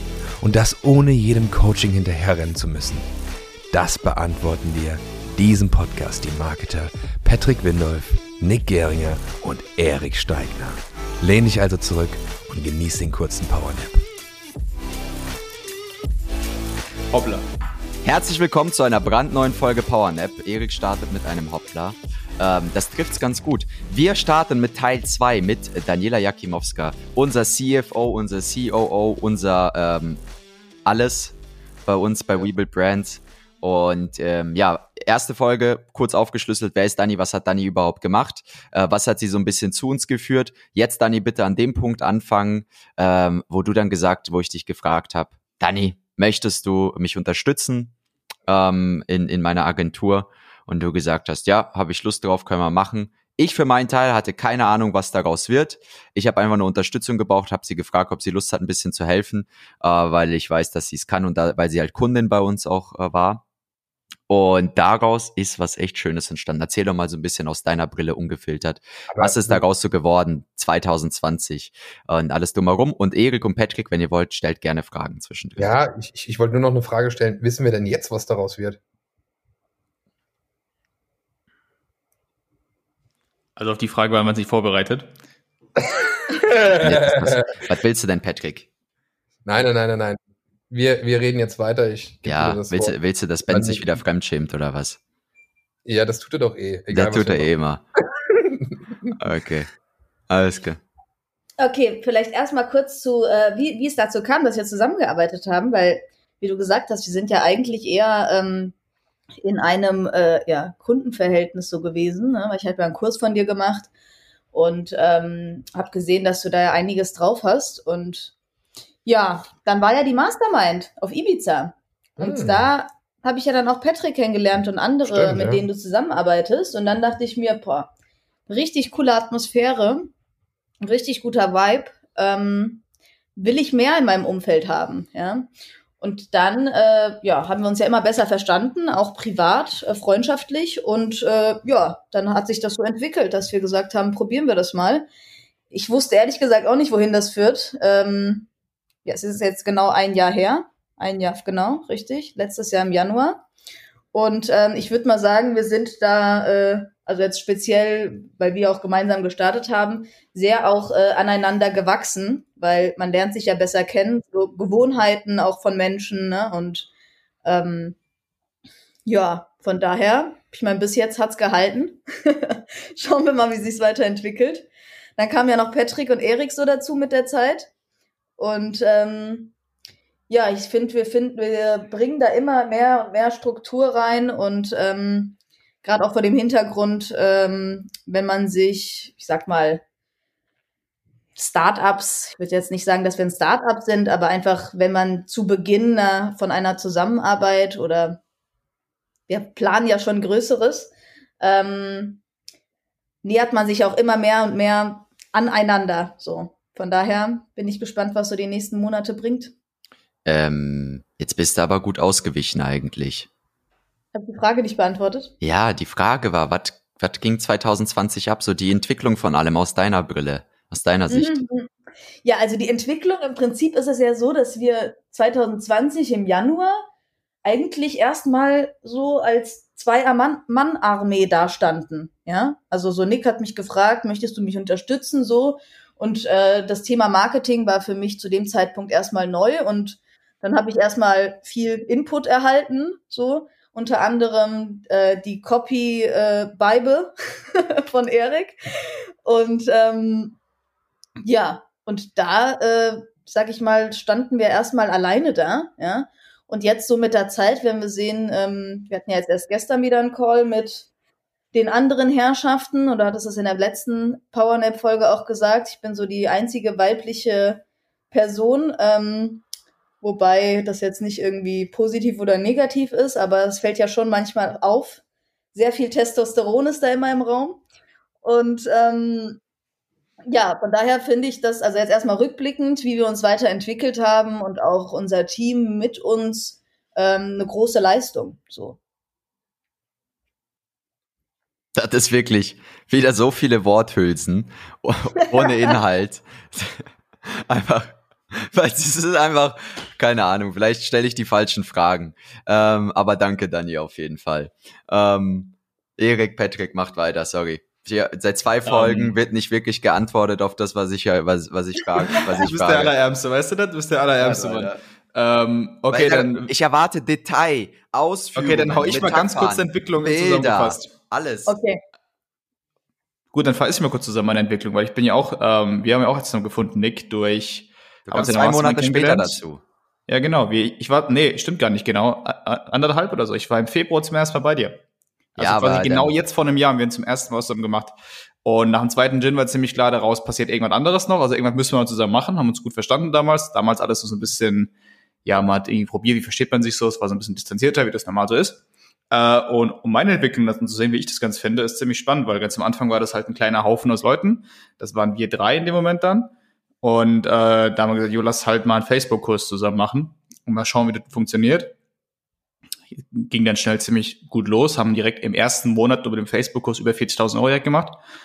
Und das ohne jedem Coaching hinterherrennen zu müssen. Das beantworten wir diesem Podcast die Marketer Patrick Windolf, Nick Geringer und Erik Steigner. Lehn dich also zurück und genieß den kurzen Powernap. Hoppla. Herzlich willkommen zu einer brandneuen Folge PowerNap. Erik startet mit einem Hoppla. Ähm, das trifft's ganz gut. Wir starten mit Teil 2 mit Daniela Jakimowska, unser CFO, unser COO, unser ähm, alles bei uns bei WeBuild Brands. Und ähm, ja, erste Folge, kurz aufgeschlüsselt, wer ist Dani, was hat Dani überhaupt gemacht, äh, was hat sie so ein bisschen zu uns geführt. Jetzt, Dani, bitte an dem Punkt anfangen, ähm, wo du dann gesagt, wo ich dich gefragt habe, Dani, möchtest du mich unterstützen ähm, in, in meiner Agentur? Und du gesagt hast, ja, habe ich Lust drauf, können wir machen. Ich für meinen Teil hatte keine Ahnung, was daraus wird. Ich habe einfach eine Unterstützung gebraucht, habe sie gefragt, ob sie Lust hat, ein bisschen zu helfen, äh, weil ich weiß, dass sie es kann und da, weil sie halt Kundin bei uns auch äh, war. Und daraus ist was echt Schönes entstanden. Erzähl doch mal so ein bisschen aus deiner Brille ungefiltert. Aber was ist daraus so geworden 2020 und alles drumherum? Und Erik und Patrick, wenn ihr wollt, stellt gerne Fragen zwischendurch. Ja, ich, ich wollte nur noch eine Frage stellen. Wissen wir denn jetzt, was daraus wird? Also auf die Frage war man sich vorbereitet. was, was willst du denn, Patrick? Nein, nein, nein, nein, nein wir, wir reden jetzt weiter. Ich ja, willst, du, willst du, dass Ben sich wieder fremdschämt oder was? Ja, das tut er doch eh. Egal, das tut er eh immer. okay, alles klar. Okay, vielleicht erstmal kurz zu, äh, wie, wie es dazu kam, dass wir zusammengearbeitet haben, weil, wie du gesagt hast, wir sind ja eigentlich eher ähm, in einem äh, ja, Kundenverhältnis so gewesen, ne? weil ich habe ja einen Kurs von dir gemacht und ähm, habe gesehen, dass du da ja einiges drauf hast und ja, dann war ja die Mastermind auf Ibiza. Und hm. da habe ich ja dann auch Patrick kennengelernt und andere, Stimmt, mit ja. denen du zusammenarbeitest. Und dann dachte ich mir, boah, richtig coole Atmosphäre, richtig guter Vibe. Ähm, will ich mehr in meinem Umfeld haben, ja. Und dann, äh, ja, haben wir uns ja immer besser verstanden, auch privat, äh, freundschaftlich. Und äh, ja, dann hat sich das so entwickelt, dass wir gesagt haben, probieren wir das mal. Ich wusste ehrlich gesagt auch nicht, wohin das führt. Ähm, ja, es ist jetzt genau ein Jahr her. Ein Jahr, genau, richtig. Letztes Jahr im Januar. Und ähm, ich würde mal sagen, wir sind da, äh, also jetzt speziell, weil wir auch gemeinsam gestartet haben, sehr auch äh, aneinander gewachsen, weil man lernt sich ja besser kennen, so Gewohnheiten auch von Menschen, ne? Und ähm, ja, von daher, ich meine, bis jetzt hat's gehalten. Schauen wir mal, wie sich's weiterentwickelt. Dann kamen ja noch Patrick und Erik so dazu mit der Zeit. Und ähm, ja, ich finde, wir finden, wir bringen da immer mehr und mehr Struktur rein und ähm, gerade auch vor dem Hintergrund, ähm, wenn man sich, ich sag mal, Startups, ich würde jetzt nicht sagen, dass wir ein Startup sind, aber einfach, wenn man zu Beginn äh, von einer Zusammenarbeit oder wir planen ja schon Größeres, ähm, nähert man sich auch immer mehr und mehr aneinander. So. Von daher bin ich gespannt, was so die nächsten Monate bringt. Ähm, jetzt bist du aber gut ausgewichen eigentlich. Hast die Frage nicht beantwortet? Ja, die Frage war, was ging 2020 ab? So die Entwicklung von allem aus deiner Brille, aus deiner Sicht. Mhm. Ja, also die Entwicklung im Prinzip ist es ja so, dass wir 2020 im Januar eigentlich erstmal so als zwei Mann-Armee dastanden. Ja, also so Nick hat mich gefragt, möchtest du mich unterstützen? So und äh, das Thema Marketing war für mich zu dem Zeitpunkt erstmal neu und dann habe ich erstmal viel Input erhalten, so unter anderem äh, die Copy äh, Bible von Erik. Und ähm, ja, und da, äh, sag ich mal, standen wir erstmal alleine da, ja. Und jetzt so mit der Zeit, wenn wir sehen, ähm, wir hatten ja jetzt erst gestern wieder einen Call mit den anderen Herrschaften, oder hattest es in der letzten Powernap-Folge auch gesagt, ich bin so die einzige weibliche Person, ähm, wobei das jetzt nicht irgendwie positiv oder negativ ist, aber es fällt ja schon manchmal auf. Sehr viel Testosteron ist da immer im Raum. Und ähm, ja, von daher finde ich das, also jetzt erstmal rückblickend, wie wir uns weiterentwickelt haben und auch unser Team mit uns ähm, eine große Leistung. So. Das ist wirklich wieder so viele Worthülsen ohne Inhalt. einfach, weil es ist einfach, keine Ahnung, vielleicht stelle ich die falschen Fragen. Ähm, aber danke, Dani, auf jeden Fall. Ähm, Erik, Patrick, macht weiter, sorry. Hier, seit zwei Folgen um, wird nicht wirklich geantwortet auf das, was ich, was, was ich frage. Was ich du bist frage. der Allerärmste, weißt du das? Du bist der Allerärmste, Mann. Ähm, okay, Weil, dann. Ich erwarte Detail, Ausführungen. Okay, dann hau ich mal ganz kurz Entwicklung Bilder, zusammengefasst. Alles. Okay. Gut, dann fasse ich mal kurz zusammen meine Entwicklung, weil ich bin ja auch, ähm, wir haben ja auch jetzt noch gefunden, Nick, durch. Du kommst zwei Monate später dazu. Ja, genau. Wie, ich war, nee, stimmt gar nicht genau. Anderthalb oder so. Ich war im Februar zum ersten Mal bei dir. Also ja, quasi genau jetzt vor einem Jahr haben wir ihn zum ersten Mal zusammen gemacht. Und nach dem zweiten Gin war ziemlich klar, daraus passiert irgendwas anderes noch. Also irgendwas müssen wir mal zusammen machen, haben uns gut verstanden damals. Damals alles so ein bisschen, ja, man hat irgendwie probiert, wie versteht man sich so. Es war so ein bisschen distanzierter, wie das normal so ist. Äh, und um meine Entwicklung dann zu sehen, wie ich das Ganze finde, ist ziemlich spannend, weil ganz am Anfang war das halt ein kleiner Haufen aus Leuten. Das waren wir drei in dem Moment dann. Und äh, da haben wir gesagt, jo, lass halt mal einen Facebook-Kurs zusammen machen und mal schauen, wie das funktioniert ging dann schnell ziemlich gut los, haben direkt im ersten Monat über den Facebook-Kurs über 40.000 Euro gemacht,